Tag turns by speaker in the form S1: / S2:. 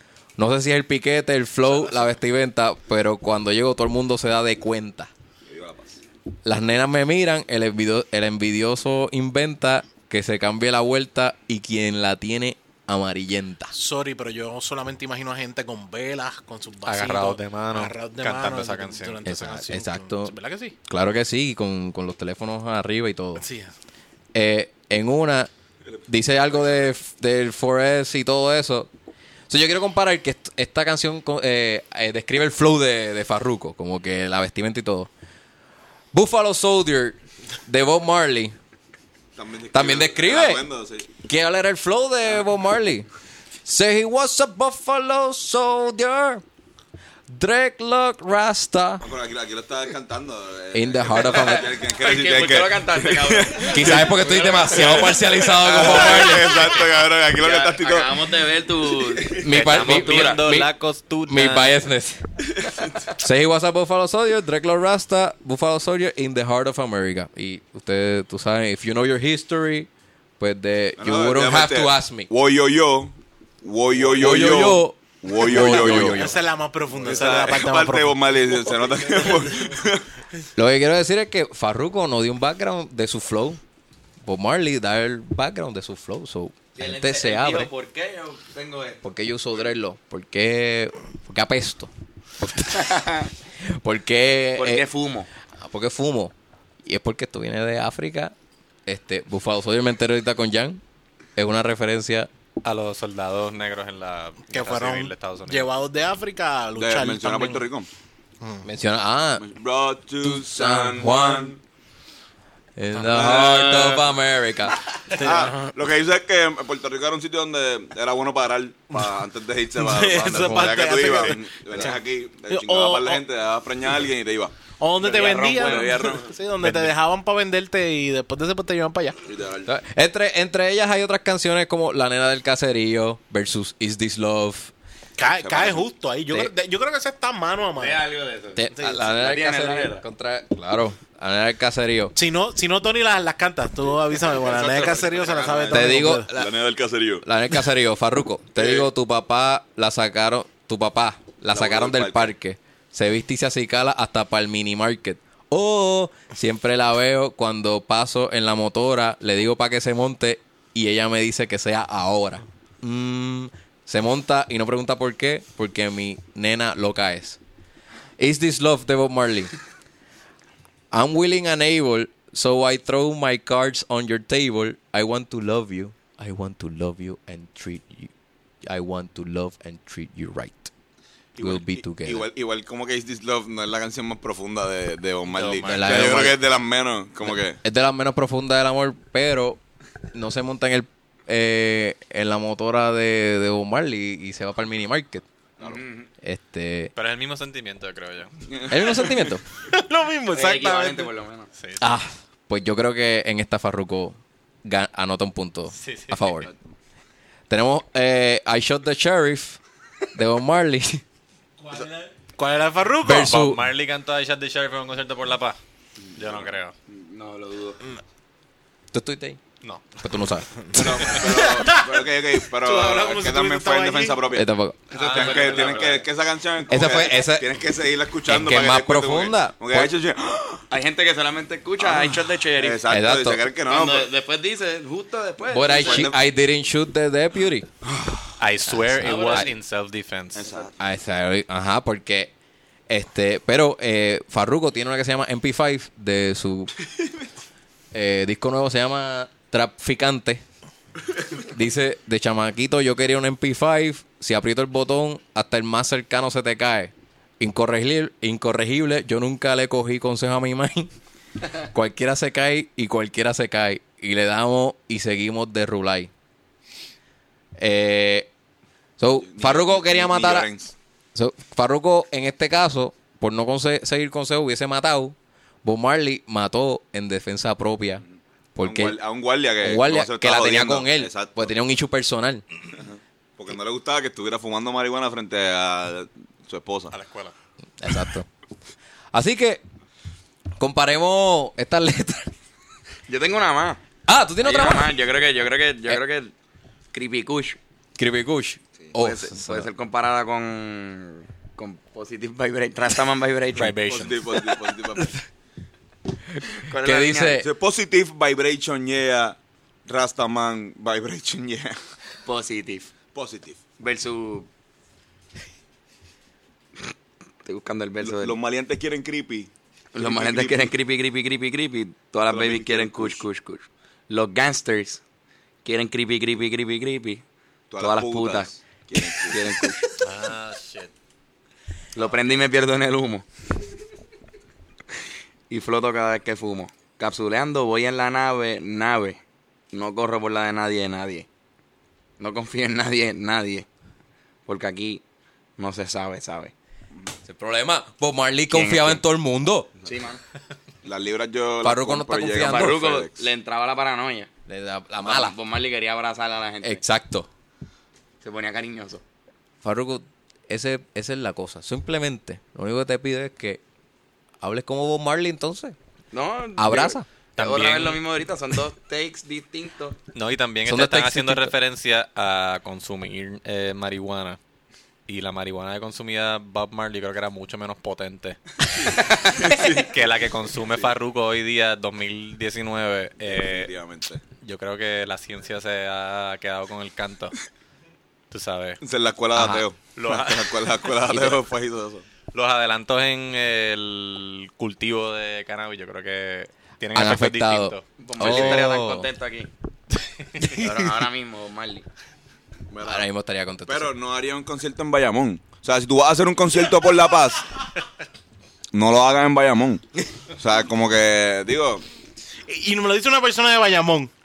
S1: No sé si es el piquete, el flow, la vestimenta, pero cuando llego todo el mundo se da de cuenta.
S2: Viva la paz.
S1: Las nenas me miran, el, envidio- el envidioso inventa que se cambie la vuelta y quien la tiene amarillenta.
S3: Sorry, pero yo solamente imagino a gente con velas, con sus vasitos.
S4: Agarrados de mano, cantando esa
S3: durante
S4: canción.
S3: esa
S1: Exacto,
S3: canción.
S1: exacto.
S3: ¿Verdad que sí?
S1: Claro que sí, con, con los teléfonos arriba y todo.
S3: Sí.
S1: Eh, en una dice algo de, del 4S y todo eso. So, yo quiero comparar que est- esta canción co- eh, eh, describe el flow de, de Farruko, como que la vestimenta y todo. Buffalo Soldier de Bob Marley. También describe.
S2: Ah, bueno, sí.
S1: ¿Qué era el flow de Bob Marley? Say he was a Buffalo Soldier. Dreadlock Rasta.
S2: No, pero aquí, aquí lo estaba cantando. eh,
S1: In the heart of America.
S2: el que- el que-
S5: ¿Por
S2: el
S5: qué,
S2: que-
S5: por qué lo cantaste, cabrón?
S1: Quizás es porque estoy demasiado parcializado con Bob Marley.
S2: Exacto, cabrón. Aquí lo
S5: Ya,
S2: cantaste y todo.
S5: Acabamos de ver tu...
S1: Mi pa- mi- mi-
S4: costura.
S1: Mi biasness. Say he was a Buffalo Soldier, Dreclo Rasta, Buffalo Soldier in the heart of America. Y ustedes, tú saben, if you know your history, pues de,
S2: No, este.
S1: you
S2: no,
S1: wouldn't have
S2: obviamente,
S1: to ask me.
S2: Wo yo yo. Wo yo yo
S1: Wo yo
S2: yo.
S1: yo.
S2: Wo yo yo yo.
S3: Esa es la más profunda.
S2: Esa
S3: Esa, es la parte más
S2: de Bob
S3: profunda.
S2: Marley, se nota que
S1: Lo que quiero decir es que Farruko no dio un background de su flow. Bob Marley da el background de su flow. So, la gente se abre.
S5: ¿Por qué yo tengo esto?
S1: ¿Por qué yo uso Dreclo? ¿Por qué, por qué apesto? ¿Por qué,
S5: ¿Por
S1: eh,
S5: qué fumo?
S1: Ah, ¿Por qué fumo? Y es porque esto viene de África. Este, Bufado Soldier me enteré ahorita con Jan. Es una referencia.
S4: A los soldados negros en la
S3: Que
S4: guerra civil
S3: fueron
S4: de Estados Unidos.
S3: llevados de África a luchar.
S2: menciona
S3: también.
S2: Puerto Rico.
S1: Menciona. Ah,
S2: Brought to San
S1: San
S2: Juan.
S1: Juan. In the heart of America.
S2: Ah, lo que dice es que en Puerto Rico era un sitio donde era bueno parar pa- antes de irse para
S3: Esa parte
S2: que tú
S3: hace
S2: ibas.
S3: que-
S2: Venías aquí,
S3: O-
S2: te chingaba para la
S3: o-
S2: gente, dejabas preñar a alguien y te ibas.
S3: O donde te
S5: Bebía ron,
S3: vendían.
S2: bebía ron.
S3: Sí, donde te dejaban para venderte y después de ese pues te llevan para allá.
S2: Literal.
S1: Entonces, Entre, entre ellas hay otras canciones como La Nena del Caserío versus Is This Love.
S3: Cae,
S2: Se
S3: cae
S2: parece.
S3: justo ahí. Yo,
S1: Sí.
S3: creo, yo creo que esa está mano a mano.
S5: algo de eso.
S1: Te-
S3: Sí, sí,
S1: la Nena
S5: la
S1: del
S5: tiene, la
S1: Caserío.
S5: nena.
S1: Contra, claro, La Nena del Caserío.
S3: Si no, si no Tony las, las cantas, tú avísame. Bueno, la nena de caserío se la sabe
S1: Te
S3: Tony
S1: digo-
S3: completa.
S2: La nena del caserío.
S1: La Nena del Caserío, Farruco. Te digo, tu papá la sacaron. Tu papá la,
S2: La
S1: sacaron
S2: botó del
S1: del parque. Se viste y se acicala hasta para el mini market. Oh, siempre la veo cuando paso en la motora. Le digo para que se monte y ella me dice que sea ahora. Mm, se monta y no pregunta por qué, porque mi nena loca es. Is this love de Bob Marley? I'm willing and able, so I throw my cards on your table. I want to love you. I want to love you and treat you. I want to love and treat you right. we'll be
S2: i-
S1: together.
S2: Igual, igual como que Is This Love no es la canción más profunda de, de Bob Marley.
S1: Marley.
S2: O sea,
S1: De la de
S2: yo
S1: Bob
S2: creo que
S1: Marley.
S2: es de las menos, como que...
S1: Es de las menos profundas del amor, pero no se monta en el eh, en la motora de, de Bob Marley y se va para el mini market. Este,
S4: Pero es el mismo sentimiento, creo yo.
S1: ¿El mismo sentimiento?
S3: Lo mismo, exactamente.
S5: por lo menos.
S4: Sí, sí.
S1: Ah, pues yo creo que en esta Farruko ga- anota un punto
S4: Sí, sí.
S1: a favor. Tenemos eh, I Shot the Sheriff de Bob Marley
S3: ¿Cuál era el farruco?
S1: versus
S4: Bob Marley cantó a Shot the Sheriff en un concierto por la paz. Yo no creo.
S2: No, lo dudo.
S1: ¿Tú estuviste ahí?
S4: No.
S1: Pues tú no sabes.
S2: Pero, pero, pero, ok, ok,
S3: Tú hablas
S2: pero
S3: como
S2: es
S3: si
S2: que
S3: tú
S2: también fue en
S3: estabas
S2: defensa
S3: allí.
S1: Yo
S2: propia.
S1: Este tampoco.
S2: Entonces, tienes que, tienes que, que esa canción... como
S1: Esa
S2: que-
S1: fue- esa-
S2: Tienes que seguirla escuchando.
S1: Es que
S2: para
S1: más
S2: te des cuenta, como
S1: profunda.
S2: Como que, ha hecho...
S5: Hay gente que solamente escucha
S1: Ah.
S5: hay shots de
S1: Eh,
S5: sheriff.
S2: Exacto,
S1: Exacto.
S2: y se creen que no.
S5: Cuando
S2: pero-
S5: después dice, justo después.
S1: But I,
S5: dice,
S1: shi- I didn't shoot the deputy.
S4: I swear it
S5: Ahora
S4: was
S1: sí.
S4: in self-defense.
S2: Exacto.
S1: I sorry. Ajá, porque este, pero eh, Farruko tiene una que se llama MP5 de su eh, disco nuevo se llama Traficante. Dice, de chamaquito yo quería un MP5, si aprieto el botón, hasta el más cercano se te cae. Incorregible, incorregible yo nunca le cogí consejo a mi mãe. cualquiera se cae y cualquiera se cae. Y le damos y seguimos de Rulay. Eh, so, Farruko quería matar a... So, Farruko, en este caso, por no conse- seguir consejo, hubiese matado. Bob Marley mató en defensa propia.
S2: a,
S1: Porque
S2: un guardia, a un guardia que,
S1: un guardia
S2: no se
S1: que la
S2: estaba
S1: tenía
S2: jodiendo.
S1: con él,
S2: Exacto.
S1: pues tenía un issue personal.
S2: Porque no le gustaba que estuviera fumando marihuana frente a su esposa.
S4: a la escuela.
S1: Exacto. Así que comparemos estas letras.
S5: Yo tengo una más.
S1: Ah, tú tienes
S5: Hay
S1: otra
S5: una
S1: más.
S5: Yo creo que, yo creo que, yo
S1: Eh.
S5: creo que Creepy Kush
S1: Creepy Kush. Oh,
S5: puede, ser,
S1: eso-
S5: puede ser comparada con, con Positive Vibration, Trastaman Vibration.
S4: Vibration.
S2: Positive, positive, positive vibration.
S5: ¿Cuál es
S1: ¿Qué
S5: la
S1: dice?
S5: línea?
S2: Dice, positive vibration, yeah. Rastaman vibration, yeah.
S5: Positive
S2: Positive.
S5: versus... Estoy buscando el verso
S2: Lo-
S5: del-
S2: los maleantes quieren creepy.
S5: Los manetes quieren creepy, creepy, creepy, creepy. Todas las
S2: Todas las
S5: babies
S2: babies
S5: quieren
S2: quieren
S5: kush, kush, kush. Los gangsters quieren creepy, creepy, creepy, creepy. Todas, las putas,
S2: quieren
S5: quieren kush.
S4: Ah, shit.
S5: Lo prendo y me pierdo en el humo. Y floto cada vez que fumo. Capsuleando, voy en la nave, nave. No corro por la de nadie, nadie. No confío en nadie, nadie. Porque aquí no se sabe, sabe.
S1: ese es el problema. Bob Marley
S5: ¿Quién es
S1: confiaba
S5: quién?
S1: en todo el mundo.
S5: Sí, mano.
S2: Las libras yo.
S1: Farruko no está confiando.
S5: Farruko le entraba la paranoia.
S1: Le da La,
S5: Mala.
S1: mala.
S5: Ah, Bob Marley quería abrazar a la gente.
S1: Exacto.
S5: Se ponía cariñoso.
S1: Farruko, ese, esa es la cosa. Simplemente, lo único que te pido es que hables como Bob Marley entonces.
S5: No,
S1: Abraza.
S5: También. Otra
S4: También-
S5: vez lo mismo de ahorita, son dos takes distintos.
S4: No, y también
S1: Son
S4: te
S1: dos
S4: están
S1: textos
S4: haciendo
S1: distintos.
S4: referencia a consumir eh, marihuana. Y la marihuana que consumía Bob Marley creo que era mucho menos potente que la que consume Farruko hoy día, 2019. Eh,
S2: Definitivamente.
S4: yo creo que la ciencia se ha quedado con el canto. Tú sabes.
S2: Esa es la escuela de
S1: Ajá.
S2: ateo. La escuela, la escuela de ateo fue y todo eso.
S4: Los adelantos en el cultivo de cannabis yo creo que tienen
S1: Han
S4: efectos
S1: afectado.
S4: distintos.
S5: Bob Marley estaría tan
S1: Oh.
S5: contento aquí. Pero ahora mismo, Bob Marley.
S2: Mira,
S1: Ahora mismo estaría contento.
S2: pero no haría un concierto en Bayamón. O sea, si tú vas a hacer un concierto por La Paz, no lo hagas en Bayamón. O sea, como que, digo,
S3: Y y me lo dice una persona de Bayamón.